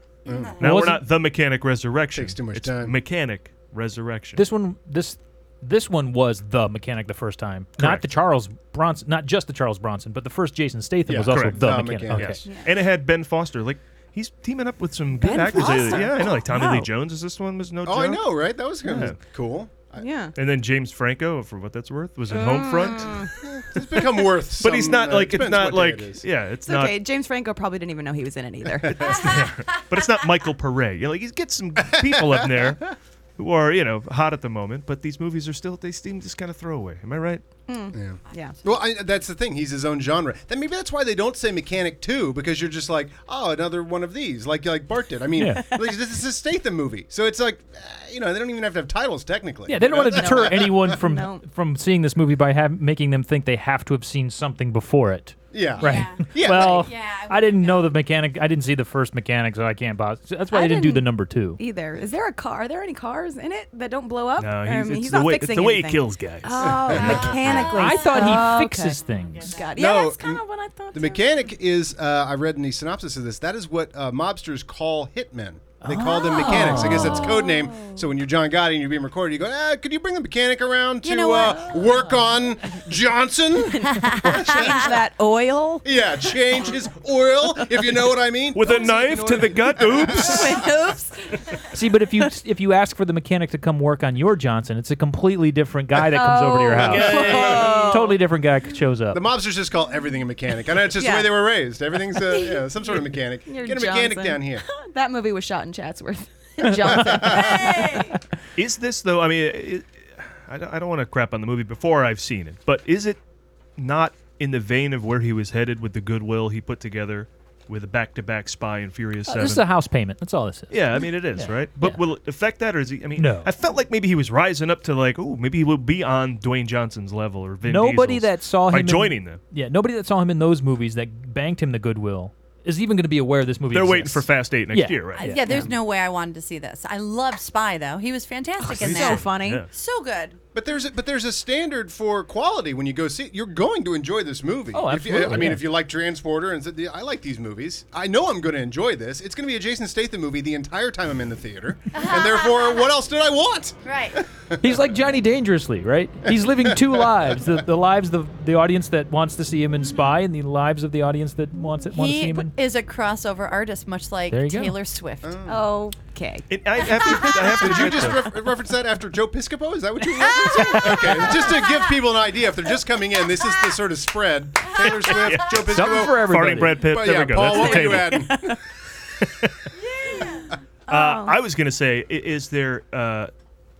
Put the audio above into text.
Mm. Now we're Wasn't- not The Mechanic Resurrection. Takes too much time. Mechanic Resurrection. This one, this this one was the mechanic the first time, not Correct. the Charles Bronson, not just the Charles Bronson, but the first Jason Statham was also correct. the, mechanic. Okay. Yes. And it had Ben Foster. Like he's teaming up with some good Ben actors. Foster? Yeah, I know. Like Tommy Wow. Lee Jones is this one was no. oh, I joke. know, right? That was kind of cool. Yeah. And then James Franco, for what that's worth, was in Ah. Homefront. It's become worth. But he's some, not uh, like- it's depends not what day like- it is. yeah, it's It's okay. James Franco probably didn't even know he was in it either. But it's not Michael Pare. You know, like he gets some people up there who are you know hot at the moment. But these movies are still they seem just kind of throwaway. Am I right? Yeah. Yeah. Well, I, that's the thing. He's his own genre. Then maybe that's why they don't say mechanic too, because you're just like, oh, another one of these, like like Bart did. I mean, Yeah. like, this is a Statham movie, so it's like, uh, you know, they don't even have to have titles technically. Yeah, they don't You know? want to deter anyone from from seeing this movie by hav making them think they have to have seen something before it. Yeah. Right. Yeah, well, like- I, didn't know the mechanic. I didn't see the first mechanic, so I can't. Pos- so that's why I I, didn't, do the didn't- number two. either. Is there a car? Are there any cars in it that don't blow up? No, he's- I mean, it's Um, he's the not way- it's fixing the way he anything. kills guys. Oh, mechanically. I thought he Oh, fixes okay. things. Got it. Yeah, No, that's kind of what I thought. The mechanic is, uh, I read in the synopsis of this, that is what uh, mobsters call hitmen. They call them mechanics. I guess that's code name. Oh. So when you're John Gotti and you're being recorded, you go, ah, could you bring the mechanic around to You know uh, work on Johnson? Change that oil. yeah, change his oil, if you know what I mean. With a knife to the gut. Oops. Oops. See, but if you if you ask for the mechanic to come work on your Johnson, it's a completely different guy that comes over to your house. Okay. totally different guy shows up. The mobsters just call everything a mechanic. I know it's just Yeah. the way they were raised. Everything's uh, yeah, some sort of mechanic. You're Get a mechanic Johnson. down here. that movie was shot in Chatsworth. Johnson. Is this though? I mean, it, I don't, I don't want to crap on the movie before I've seen it, but is it not in the vein of where he was headed with the goodwill he put together with a back-to-back Spy and Furious Uh, Seven. this is a house payment. That's all this is. Yeah, I mean it is Mm-hmm. Yeah. right, but will it affect that or is he? I mean, No. I felt like maybe he was rising up to like, oh, maybe he will be on Dwayne Johnson's level or Vin nobody Diesel's that saw him by in- joining them. Yeah, nobody that saw him in those movies that banked him the goodwill is even going to be aware this movie. They're waiting exists. for Fast Eight next Yeah. year, right? Uh, Yeah, there's no way I wanted to see this. I love Spy though. He was fantastic in he's that. so funny. Yeah. So good. But there's a, but there's a standard for quality when you go see. You're going to enjoy this movie. Oh, If you- I absolutely, mean, yeah. if you like Transporter and said, I like these movies, I know I'm going to enjoy this. It's going to be a Jason Statham movie the entire time I'm in the theater, and therefore, what else did I want? Right. He's like Johnny Dangerously, right? He's living two lives: the, the lives of the audience that wants to see him in Spy, and the lives of the audience that wants it wants to see He him in. is a crossover artist, much like There you go. Taylor Swift. Oh. Okay. I have to admit- I have to Did you admit, just though- ref- reference that after Joe Piscopo? Is that what you referenced? okay, just to give people an idea, if they're just coming in, this is the sort of spread. Taylor Swift, Joe Piscopo, Something for everybody. Farting Brad Pitt, But there yeah, we go, Paul, that's what the were you table. adding? Uh, I was gonna say, i- is there uh,